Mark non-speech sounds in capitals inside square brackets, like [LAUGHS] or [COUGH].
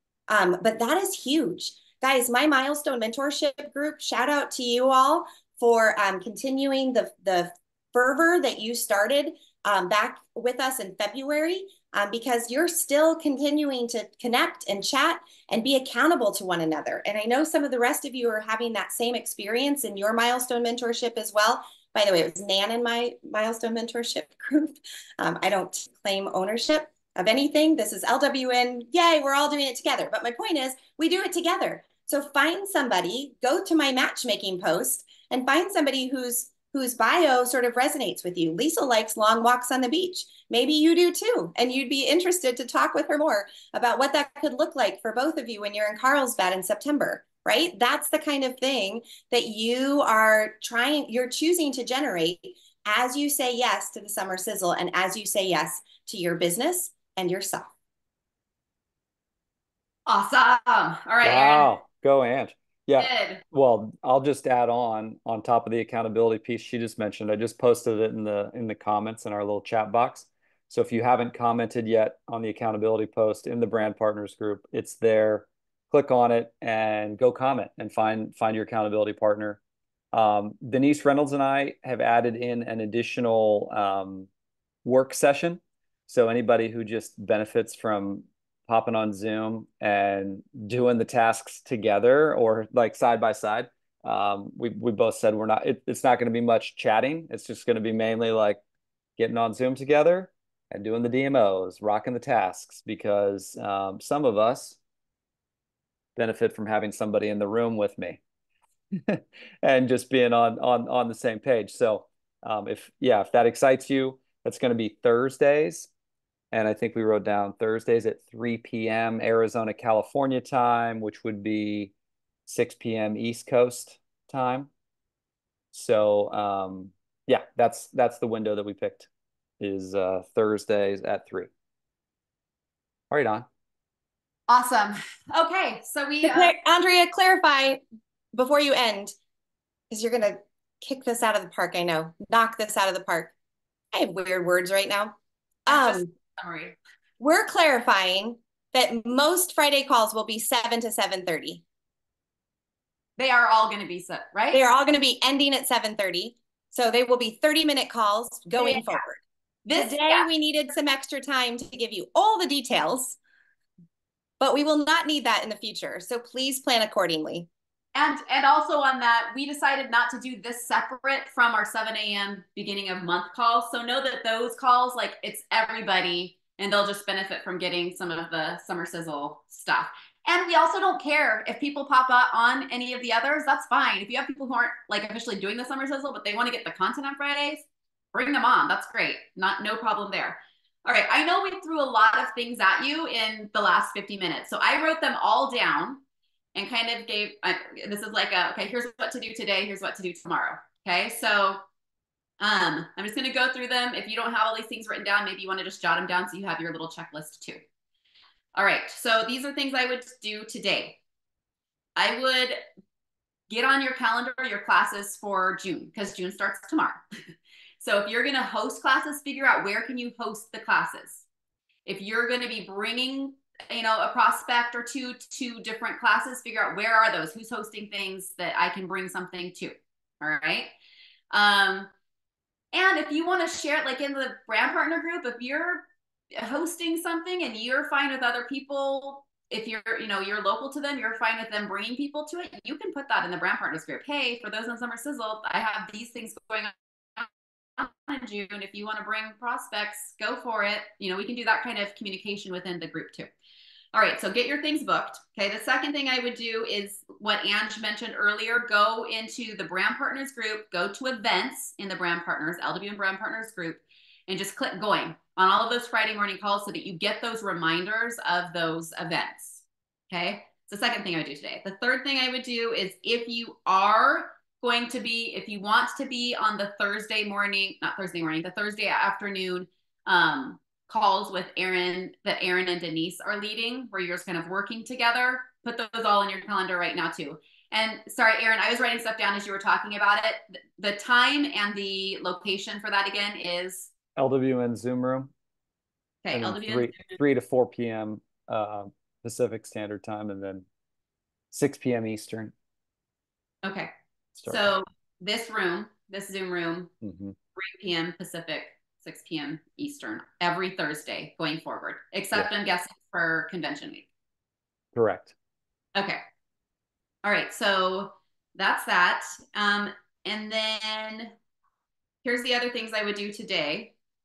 um, but that is huge, guys. My milestone mentorship group. Shout out to you all for um, continuing the the fervor that you started um, back with us in February um, because you're still continuing to connect and chat and be accountable to one another. And I know some of the rest of you are having that same experience in your milestone mentorship as well. By the way, it was Nan in my milestone mentorship [LAUGHS] group. Um, I don't claim ownership of anything. This is LWN. Yay, we're all doing it together. But my point is, we do it together. So find somebody, go to my matchmaking post and find somebody who's whose bio sort of resonates with you. Lisa likes long walks on the beach. Maybe you do too. And you'd be interested to talk with her more about what that could look like for both of you when you're in Carlsbad in September, right? That's the kind of thing that you are trying, you're choosing to generate as you say yes to the summer sizzle and as you say yes to your business and yourself. Awesome. All right. Wow. Aaron. Go, Ange. Yeah. Well, I'll just add on on top of the accountability piece she just mentioned. I just posted it in the in the comments in our little chat box. So if you haven't commented yet on the accountability post in the brand partners group, it's there. Click on it and go comment and find find your accountability partner. Um, Denise Reynolds and I have added in an additional um, work session. So anybody who just benefits from hopping on Zoom and doing the tasks together or like side by side. Um, we we both said we're not. It, it's not going to be much chatting. It's just going to be mainly like getting on Zoom together and doing the DMOs, rocking the tasks because um, some of us benefit from having somebody in the room with me [LAUGHS] and just being on on on the same page. So um, if yeah, if that excites you, that's going to be Thursdays and I think we wrote down Thursdays at 3 p.m. Arizona, California time, which would be 6 p.m. East Coast time. So um, yeah, that's that's the window that we picked is uh, Thursdays at three. All right, on. Awesome. Okay, so we uh... Andrea clarify before you end, because you're gonna kick this out of the park. I know, knock this out of the park. I have weird words right now. Um, summary. We're clarifying that most Friday calls will be 7 to 7:30. They are all going to be set, right? They are all going to be ending at 7:30. So they will be 30-minute calls going Yeah. forward. this Today yeah. we needed some extra time to give you all the details, but we will not need that in the future. So please plan accordingly. And and also on that, we decided not to do this separate from our 7 a.m. beginning of month calls. So know that those calls, like it's everybody, and they'll just benefit from getting some of the summer sizzle stuff. And we also don't care if people pop up on any of the others. That's fine. If you have people who aren't like officially doing the summer sizzle, but they want to get the content on Fridays, bring them on. That's great. Not no problem there. All right. I know we threw a lot of things at you in the last 50 minutes. So I wrote them all down and kind of gave I, this is like a okay here's what to do today here's what to do tomorrow okay? So um i'm just going to go through them. If you don't have all these things written down maybe you want to just jot them down so you have your little checklist too. All right so these are things i would do today. I would get on your calendar your classes for june because june starts tomorrow. [LAUGHS] So if you're going to host classes figure out where can you host the classes. If you're going to be bringing you know a prospect or two to different classes figure out where are those? Who's hosting things that i can bring something to all right? Um and if you want to share it like in the brand partner group if you're hosting something and you're fine with other people if you're you know you're local to them you're fine with them bringing people to it you can put that in the brand partners group. Hey for those on summer sizzle i have these things going June. If you want to bring prospects, go for it. You know, we can do that kind of communication within the group too. All right, so get your things booked. Okay, the second thing I would do is what Ange mentioned earlier go into the Brand Partners group, go to events in the Brand Partners, LWN Brand Partners group, and just click going on all of those Friday morning calls so that you get those reminders of those events. Okay, it's the second thing I would do today. The third thing I would do is if you are going to be, if you want to be on the Thursday morning, not Thursday morning, the Thursday afternoon um, calls with Aaron that Aaron and Denise are leading, where you're just kind of working together. Put those all in your calendar right now too. And sorry, Aaron, I was writing stuff down as you were talking about it. The time and the location for that again is LWN Zoom room. okay. and then LW. three, three to four p.m. Uh, Pacific Standard Time, and then six p.m. Eastern. Okay. Start. So this room, this Zoom room, Mhm. 3 p.m. Pacific, 6 p.m. Eastern, every Thursday going forward, except I'm guessing for convention week. correct. Okay. All right. So that's that. Um, and then here's the other things I would do today.